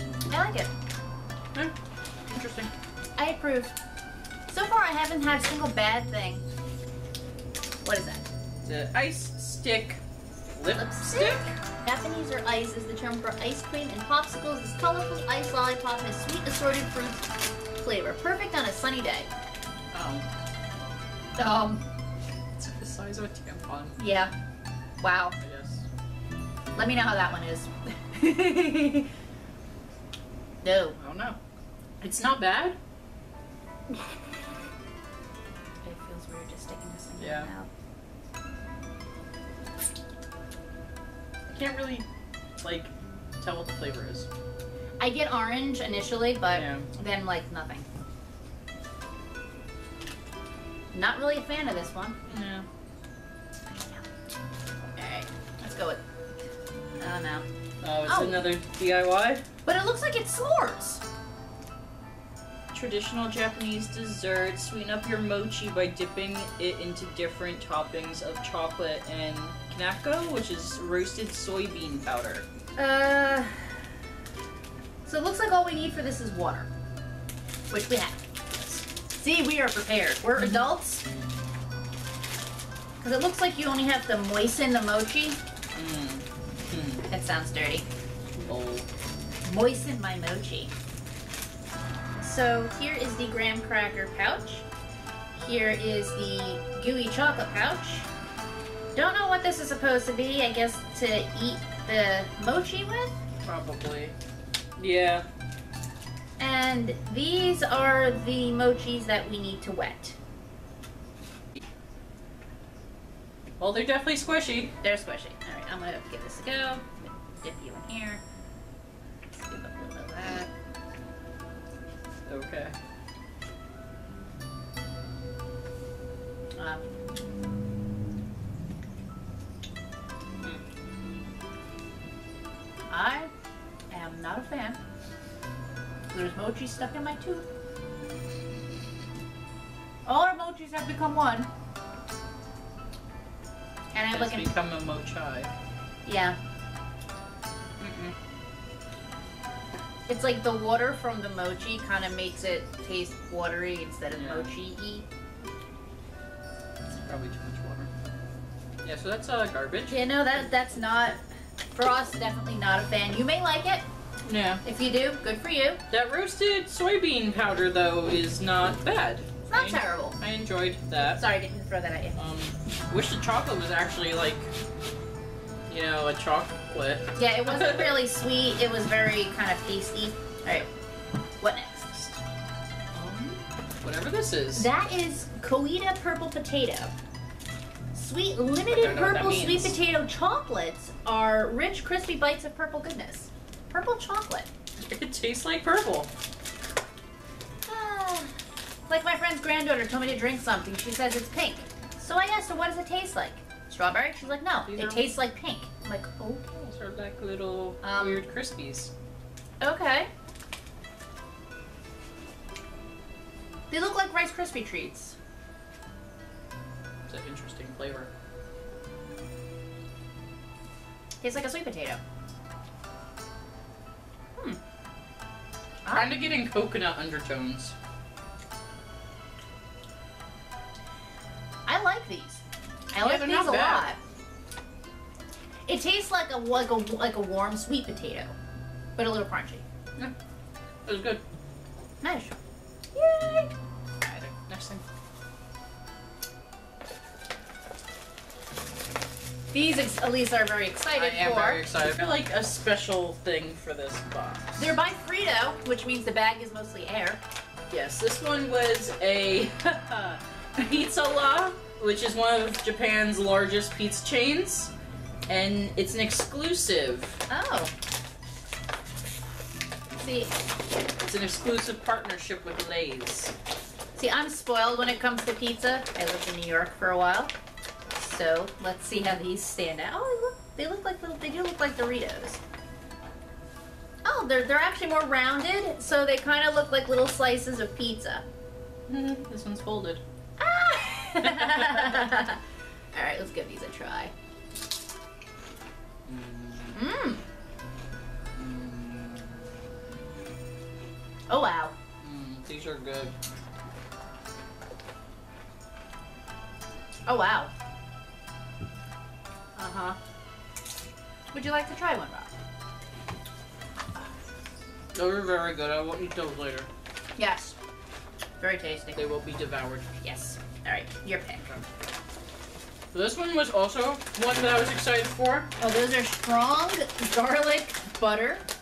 I like it. Yeah. Interesting. I approve. So far, I haven't had a single bad thing. What is that? The ice stick lipstick. Lipstick? Japanese or ice is the term for ice cream and popsicles. This colorful ice lollipop has sweet assorted fruit flavor, perfect on a sunny day. Um, Um, it's the size of a tampon, yeah. Wow. I guess. Let me know how that one is. no. I don't know. It's not bad. Yeah. I can't really like tell what the flavor is. I get orange initially, but Yeah. then like nothing. Not really a fan of this one. Yeah. Alright, let's go with. Oh no. Oh, it's Oh. another DIY. But it looks like it's s'mores. Traditional Japanese dessert. Sweeten up your mochi by dipping it into different toppings of chocolate and kinako, which is roasted soybean powder. Uh. So it looks like all we need for this is water, which we have. See, we are prepared. We're adults. Because it looks like you only have to moisten the mochi. Mmm. Hmm. That sounds dirty. Lol. Moisten my mochi. So here is the graham cracker pouch. Here is the gooey chocolate pouch. Don't know what this is supposed to be. I guess to eat the mochi with. Probably. Yeah. And these are the mochis that we need to wet. Well, they're definitely squishy. They're squishy. All right, I'm gonna give this a go. Mochi stuck in my tooth. All our mochis have become one. And I'm It's looking. become a mochai. Yeah. Mm-mm. It's like the water from the mochi kind of makes it taste watery instead of Yeah. mochi-y. It's probably too much water. Yeah, so that's uh, garbage. Yeah, no, that that's not for us. Definitely not a fan. You may like it. Yeah. If you do, good for you. That roasted soybean powder, though, is not bad. It's not I, terrible. I enjoyed that. Sorry, I didn't throw that at you. Um, wish the chocolate was actually like, you know, a chocolate. Yeah, it wasn't really sweet. It was very kind of pasty. All right, what next? Um, whatever this is. That is Koita purple potato. Sweet limited don't know what that purple sweet potato chocolates are rich, crispy bites of purple goodness. Purple chocolate. It tastes like purple. Ah, like my friend's granddaughter told me to drink something. She says it's pink. So I asked her, what does it taste like? Strawberry? She's like, no, These it tastes like pink. I'm like, oh, Sort of like little Um, weird crispies. okay. They look like Rice Krispie treats. It's an interesting flavor. Tastes like a sweet potato. Kind of getting coconut undertones. I like these. I Yeah, like these a bad. lot. It tastes like a like a like a warm sweet potato, but a little crunchy. It was good. These ex- at least are very excited I excited am for. very excited. I feel like a special thing for this box. They're by Frito, which means the bag is mostly air. Yes, this one was a Pizza La, which is one of Japan's largest pizza chains, and it's an exclusive. Oh. See, It's an exclusive partnership with Lay's. see, I'm spoiled when it comes to pizza. I lived in New York for a while, so let's see how these stand out. Oh, look, they look like little. They do look like Doritos. Oh, they're they're actually more rounded, so they kind of look like little slices of pizza. this one's folded. Ah! All right, let's give these a try. Mmm. Oh wow. Mm, these are good. Oh wow. Uh huh. Would you like to try one, Rob? Those are very good. I will eat those later. Yes. Very tasty. They will be devoured. Yes. All right, your pick. This one was also one that I was excited for. Oh, those are strong garlic butter.